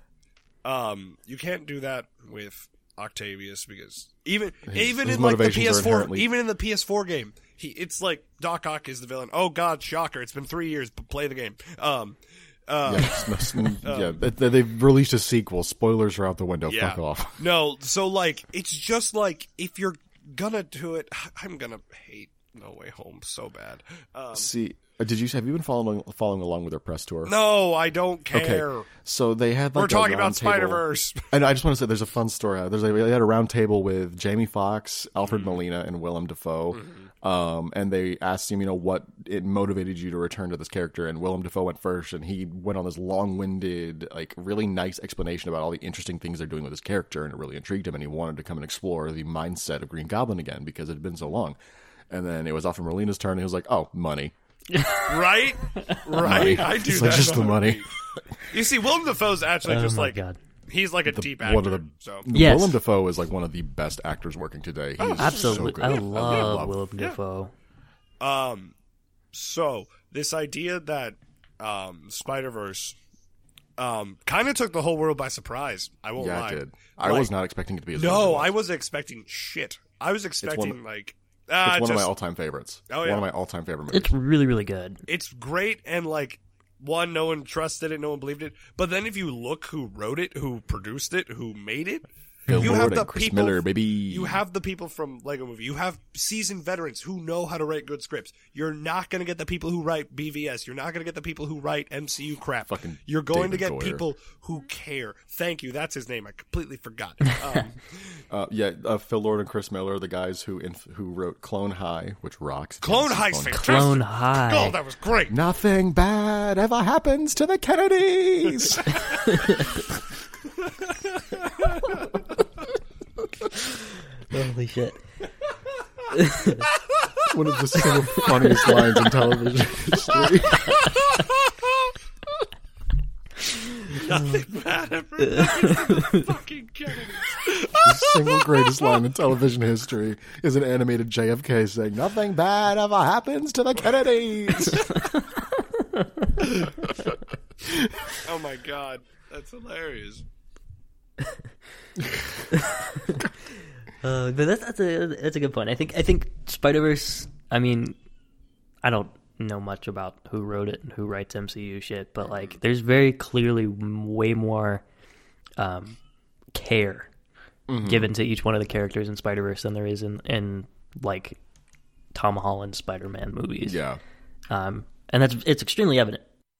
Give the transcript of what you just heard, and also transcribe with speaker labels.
Speaker 1: um, you can't do that with Octavius because even even
Speaker 2: his
Speaker 1: in like the
Speaker 2: motivations are
Speaker 1: PS4,
Speaker 2: inherently-
Speaker 1: even in the PS4 game, he it's like Doc Ock is the villain. Oh God, shocker! It's been three years. But play the game. Um, uh,
Speaker 2: yeah, yeah, they- they've released a sequel. Spoilers are out the window.
Speaker 1: Yeah.
Speaker 2: Fuck off.
Speaker 1: No, so like it's just like if you're gonna do it, I'm gonna hate No Way Home so bad. Um,
Speaker 2: See, uh, did you have you been following following along with their press tour?
Speaker 1: no, I don't care.
Speaker 2: So they had like
Speaker 1: We're
Speaker 2: a
Speaker 1: talking about
Speaker 2: round table-
Speaker 1: Spider Verse.
Speaker 2: And I just want to say, there's a fun story. out There's a, they had a round table with Jamie Foxx, Alfred
Speaker 1: Mm-hmm.
Speaker 2: Molina, and Willem Dafoe, um, and they asked him, you know, what it motivated you to return to this character. And Willem Dafoe went first, and he went on this long-winded, like really nice explanation about all the interesting things they're doing with his character, and it really intrigued him, and he wanted to come and explore the mindset of Green Goblin again because it had been so long. And then it was Alfred Molina's turn, and he was like, "Oh, money,
Speaker 1: right? Right? I do
Speaker 2: It's
Speaker 1: that.
Speaker 2: like, just the money."
Speaker 1: You see, Willem Dafoe's actually
Speaker 2: Oh
Speaker 1: just
Speaker 3: Oh my
Speaker 1: like
Speaker 3: God.
Speaker 1: he's like a deep actor.
Speaker 2: one of the-
Speaker 1: so
Speaker 3: Yes.
Speaker 2: Willem Dafoe is like one of the best actors working today.
Speaker 1: Oh,
Speaker 2: He's so
Speaker 3: Absolutely,
Speaker 2: good.
Speaker 3: I
Speaker 2: Yeah.
Speaker 3: love Willem Dafoe.
Speaker 1: Um, so this idea that um, Spider Verse um, kind of took the whole world by surprise. I won't
Speaker 2: Yeah,
Speaker 1: lie.
Speaker 2: I did. I
Speaker 1: Like,
Speaker 2: was not expecting it to be as good as it
Speaker 1: No,
Speaker 2: was.
Speaker 1: I wasn't expecting shit. I was expecting like
Speaker 2: It's
Speaker 1: ah,
Speaker 2: one
Speaker 1: just,
Speaker 2: of my all-time favorites.
Speaker 1: Oh, yeah.
Speaker 2: One of my all-time favorite movies.
Speaker 3: It's really, really good.
Speaker 1: it's great and like one, no one trusted it, no one believed it. But then if you look who wrote it, who produced it, who made it,
Speaker 2: Bill
Speaker 1: you
Speaker 2: Ward
Speaker 1: have
Speaker 2: and
Speaker 1: the
Speaker 2: Chris
Speaker 1: people
Speaker 2: Miller, baby.
Speaker 1: You have the people from Lego Movie. You have seasoned veterans who know how to write good scripts. You're not going to get the people who write BVS. You're not going to get the people who write MCU crap.
Speaker 2: Fucking
Speaker 1: You're going to
Speaker 2: David
Speaker 1: get
Speaker 2: Goyer.
Speaker 1: people who care. Thank you. That's his name. I completely forgot. Um,
Speaker 2: uh, yeah, uh, Phil Lord and Chris Miller, are the guys who inf- who wrote Clone High, which rocks.
Speaker 1: Clone
Speaker 2: Yes,
Speaker 1: Heist. fantastic.
Speaker 3: Clone High.
Speaker 1: Oh, that was great.
Speaker 2: Nothing bad ever happens to the Kennedys.
Speaker 3: Holy shit!
Speaker 2: one of the single funniest lines in television history.
Speaker 1: Nothing bad ever happens to the fucking Kennedys.
Speaker 2: the single greatest line in television history is an animated JFK saying, "Nothing bad ever happens to the Kennedys."
Speaker 1: Oh my god, that's hilarious.
Speaker 3: Uh, but that's that's a that's a good point. I think I think Spider Verse. I mean, I don't know much about who wrote it and who writes MCU shit, but like, there's very clearly m- way more um, care given to each one of the characters in Spider Verse than there is in in like Tom Holland Spider Man movies.
Speaker 2: yeah.
Speaker 3: Um, and that's it's extremely evident.